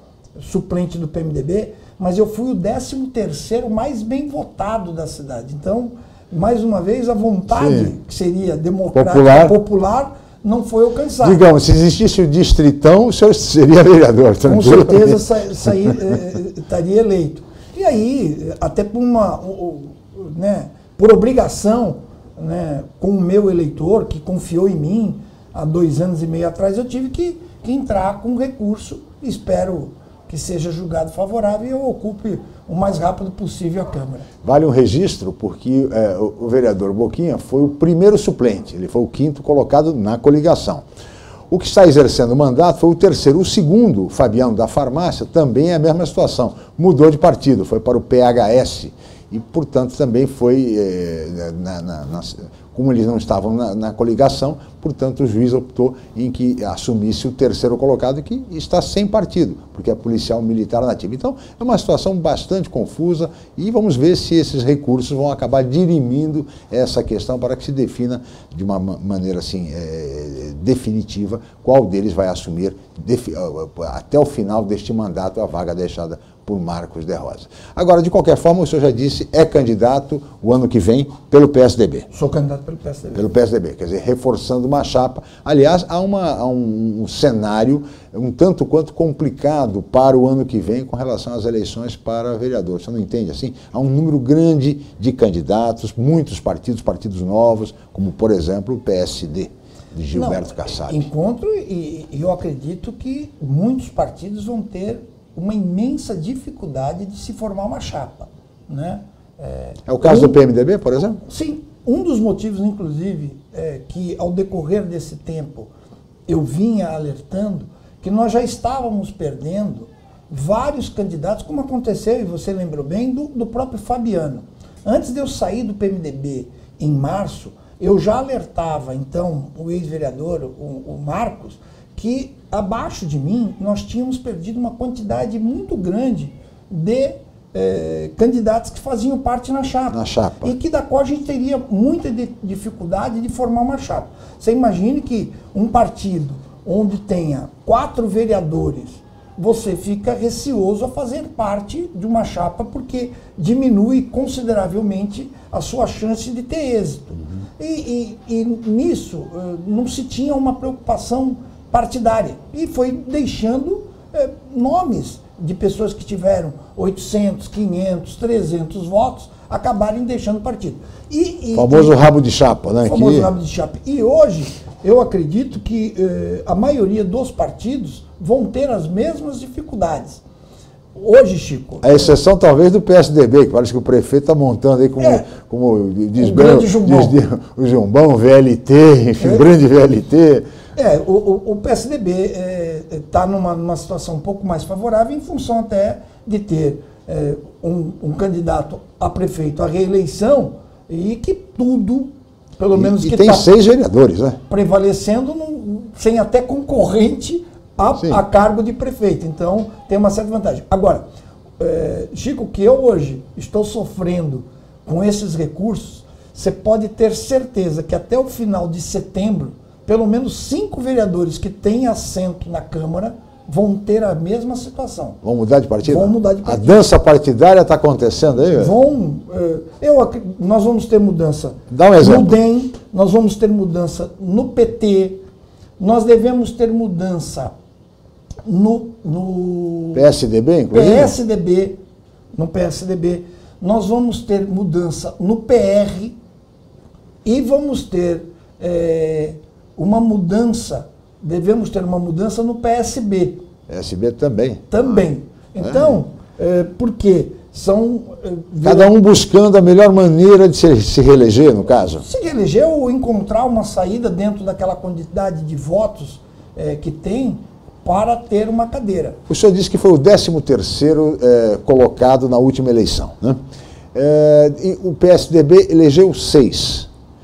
suplente do PMDB, mas eu fui o décimo terceiro mais bem votado da cidade. Então, mais uma vez, a vontade Sim. que seria democrática, popular. popular, não foi alcançada. Digamos, se existisse o distritão, o senhor seria vereador. Com certeza sa, sair, eh, estaria eleito. E aí, até por uma, né, por obrigação, né, com o meu eleitor, que confiou em mim há dois anos e meio atrás, eu tive que, que entrar com recurso. Espero que seja julgado favorável e eu ocupe o mais rápido possível a Câmara. Vale um registro, porque é, o, vereador Boquinha foi o primeiro suplente, ele foi o quinto colocado na coligação. O que está exercendo o mandato foi o terceiro. O segundo, Fabiano da Farmácia, também é a mesma situação. Mudou de partido, foi para o PHS e, portanto, também foi, é, na, na, na, como eles não estavam na, na, coligação, portanto, o juiz optou em que assumisse o terceiro colocado, que está sem partido, porque é policial militar nativo. Então, é uma situação bastante confusa e vamos ver se esses recursos vão acabar dirimindo essa questão para que se defina de uma maneira assim é, definitiva qual deles vai assumir até o final deste mandato a vaga deixada por Marcos de Rosa. Agora, de qualquer forma, o senhor já disse, é candidato o ano que vem pelo PSDB. Sou candidato pelo PSDB. Pelo PSDB, quer dizer, reforçando uma chapa. Aliás, há, uma, há um, um, cenário um tanto quanto complicado para o ano que vem com relação às eleições para vereador. Você não entende assim? Há um número grande de candidatos, muitos partidos, partidos novos, como, por exemplo, o PSD de Gilberto não, Kassab. Encontro e, e eu acredito que muitos partidos vão ter uma imensa dificuldade de se formar uma chapa. Né? É, é o caso um, do PMDB, por exemplo? Sim. Um dos motivos, inclusive, é que ao decorrer desse tempo eu vinha alertando que nós já estávamos perdendo vários candidatos, como aconteceu, e você lembrou bem, do, do próprio Fabiano. Antes de eu sair do PMDB em março, eu já alertava, então, o ex-vereador, o, o Marcos, que abaixo de mim nós tínhamos perdido uma quantidade muito grande de eh, candidatos que faziam parte na chapa. Na chapa. E que da qual a gente teria muita de, dificuldade de formar uma chapa. Você imagine que um partido onde tenha quatro vereadores, você fica receoso a fazer parte de uma chapa porque diminui consideravelmente a sua chance de ter êxito. Uhum. E, e, e nisso eh, não se tinha uma preocupação partidária. E foi deixando é, nomes de pessoas que tiveram 800, 500, 300 votos acabarem deixando o partido. E, e famoso e, rabo de chapa, né? Famoso que... rabo de chapa. E hoje eu acredito que eh, a maioria dos partidos vão ter as mesmas dificuldades. Hoje, Chico. A exceção talvez do PSDB, que parece que o prefeito está montando aí como, é, como diz, um grande Jumbão. Diz, o Jumbão, VLT, enfim, é. grande VLT. É, o, o PSDB está é, é tá numa, numa situação um pouco mais favorável em função até de ter é, um, um, candidato a prefeito à reeleição e que tudo, pelo menos e, que tem tá seis vereadores, né? Prevalecendo num, sem até concorrente a, a, cargo de prefeito. Então tem uma certa vantagem. Agora, é, Chico, que eu hoje estou sofrendo com esses recursos, você pode ter certeza que até o final de setembro pelo menos cinco vereadores que têm assento na Câmara vão ter a mesma situação. Vão mudar de partido? Vão mudar de partido. A dança partidária está acontecendo aí? Vão. Eh, eu, nós vamos ter mudança Dá um exemplo. no DEM, nós vamos ter mudança no PT, nós devemos ter mudança no, no PSDB, inclusive? PSDB, no PSDB. Nós vamos ter mudança no PR e vamos ter é, uma mudança, devemos ter uma mudança no PSB. PSB também. Também. Então, é. É, porque são. É, Cada um buscando a melhor maneira de se, se reeleger, no caso? Se reeleger ou encontrar uma saída dentro daquela quantidade de votos é, que tem para ter uma cadeira. O senhor disse que foi o 13 terceiro é, colocado na última eleição. Né? É, o PSDB elegeu seis.